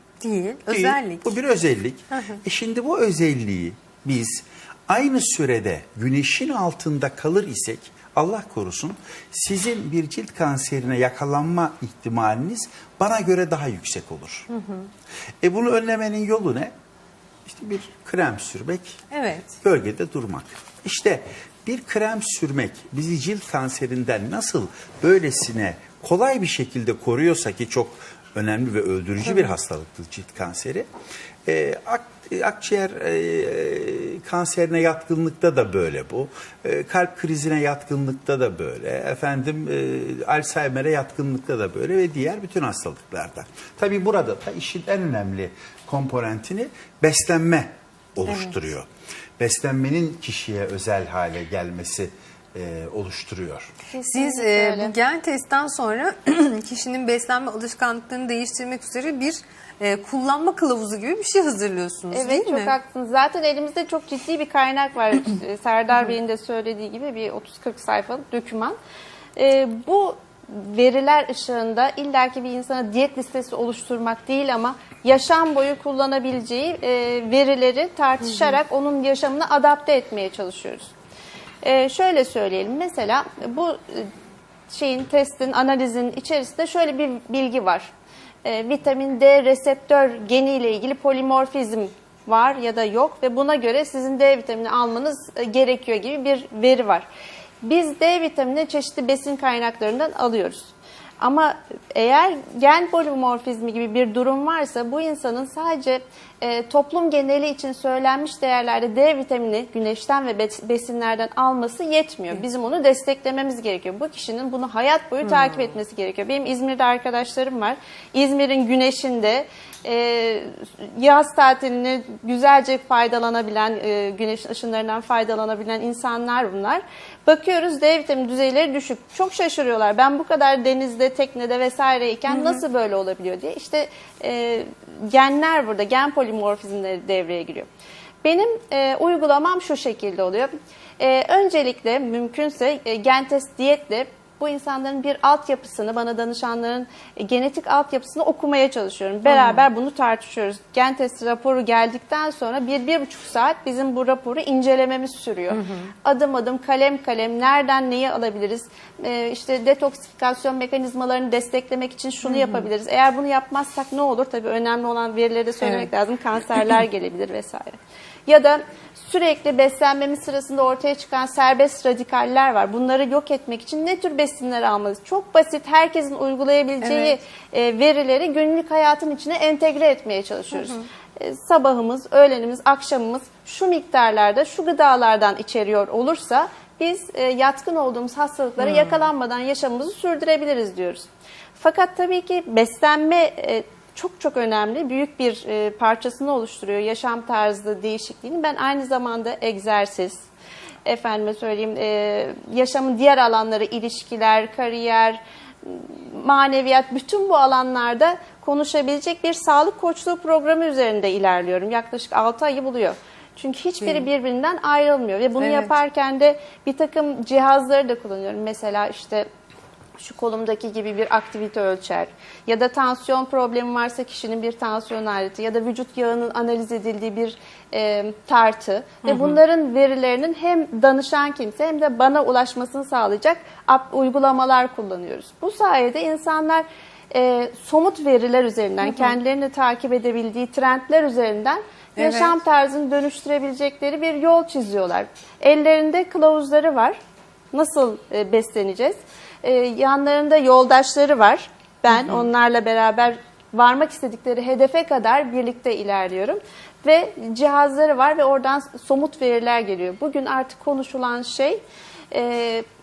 Değil, Değil. özellik. Bu bir özellik. e şimdi bu özelliği biz aynı sürede güneşin altında kalır isek Allah korusun sizin bir cilt kanserine yakalanma ihtimaliniz bana göre daha yüksek olur. E bunu önlemenin yolu ne? İşte bir krem sürmek, Evet. gölgede durmak. İşte bir krem sürmek bizi cilt kanserinden nasıl böylesine kolay bir şekilde koruyorsa ki çok önemli ve öldürücü bir hastalıktır cilt kanseri. Ee, ak- e, akciğer e, kanserine yatkınlıkta da böyle bu. E, kalp krizine yatkınlıkta da böyle. Efendim e, Alzheimer'e yatkınlıkta da böyle ve diğer bütün hastalıklarda. Tabii burada da işin en önemli komponentini beslenme oluşturuyor. Beslenmenin kişiye özel hale gelmesi e, oluşturuyor. Siz e, bu gen testten sonra kişinin beslenme alışkanlıklarını değiştirmek üzere bir e, kullanma kılavuzu gibi bir şey hazırlıyorsunuz Evet değil çok mi? haklısınız. Zaten elimizde çok ciddi bir kaynak var. Ee, Serdar Bey'in de söylediği gibi bir 30-40 sayfalık doküman. Ee, bu veriler ışığında illaki bir insana diyet listesi oluşturmak değil ama yaşam boyu kullanabileceği e, verileri tartışarak onun yaşamını adapte etmeye çalışıyoruz. Ee, şöyle söyleyelim mesela bu e, şeyin testin analizin içerisinde şöyle bir bilgi var. Ee, vitamin D reseptör geniyle ilgili polimorfizm var ya da yok ve buna göre sizin D vitamini almanız e, gerekiyor gibi bir veri var. Biz D vitamini çeşitli besin kaynaklarından alıyoruz. Ama eğer gen polimorfizmi gibi bir durum varsa bu insanın sadece e, toplum geneli için söylenmiş değerlerde D vitamini güneşten ve bes- besinlerden alması yetmiyor. Bizim onu desteklememiz gerekiyor. Bu kişinin bunu hayat boyu takip etmesi gerekiyor. Benim İzmir'de arkadaşlarım var. İzmir'in güneşinde e, yaz tatilini güzelce faydalanabilen, e, güneş ışınlarından faydalanabilen insanlar bunlar. Bakıyoruz D vitamini düzeyleri düşük. Çok şaşırıyorlar. Ben bu kadar denizde, teknede vesaireyken nasıl böyle olabiliyor diye. İşte e, genler burada, gen polimorfizmleri devreye giriyor. Benim e, uygulamam şu şekilde oluyor. E, öncelikle mümkünse e, gen test diyetle bu insanların bir altyapısını, bana danışanların e, genetik altyapısını okumaya çalışıyorum. Beraber bunu tartışıyoruz. Gen testi raporu geldikten sonra bir, bir buçuk saat bizim bu raporu incelememiz sürüyor. Adım adım, kalem kalem, nereden neyi alabiliriz? E, işte detoksifikasyon mekanizmalarını desteklemek için şunu yapabiliriz. Eğer bunu yapmazsak ne olur? Tabii önemli olan verileri de söylemek Evet. lazım. Kanserler gelebilir vesaire. Ya da sürekli beslenmemiz sırasında ortaya çıkan serbest radikaller var. Bunları yok etmek için ne tür besinler almalıyız? Çok basit, herkesin uygulayabileceği e, verileri günlük hayatın içine entegre etmeye çalışıyoruz. E, sabahımız, öğlenimiz, akşamımız şu miktarlarda, şu gıdalardan içeriyor olursa biz e, yatkın olduğumuz hastalıklara yakalanmadan yaşamımızı sürdürebiliriz diyoruz. Fakat tabii ki beslenme çok çok önemli, büyük bir parçasını oluşturuyor yaşam tarzı değişikliğini. Ben aynı zamanda egzersiz, efendime söyleyeyim e, yaşamın diğer alanları, ilişkiler, kariyer, maneviyat, bütün bu alanlarda konuşabilecek bir sağlık koçluğu programı üzerinde ilerliyorum. Yaklaşık 6 ayı buluyor. Çünkü hiçbiri birbirinden ayrılmıyor ve bunu Evet. yaparken de bir takım cihazları da kullanıyorum. Mesela işte şu kolumdaki gibi bir aktivite ölçer ya da tansiyon problemi varsa kişinin bir tansiyon aleti ya da vücut yağının analiz edildiği bir e, tartı ve bunların verilerinin hem danışan kimse hem de bana ulaşmasını sağlayacak uygulamalar kullanıyoruz. Bu sayede insanlar e, somut veriler üzerinden kendilerini takip edebildiği trendler üzerinden Evet. yaşam tarzını dönüştürebilecekleri bir yol çiziyorlar. Ellerinde kılavuzları var. Nasıl e, besleneceğiz? E, yanlarında yoldaşları var. Ben onlarla beraber varmak istedikleri hedefe kadar birlikte ilerliyorum. Ve cihazları var ve oradan somut veriler geliyor. Bugün artık konuşulan şey e,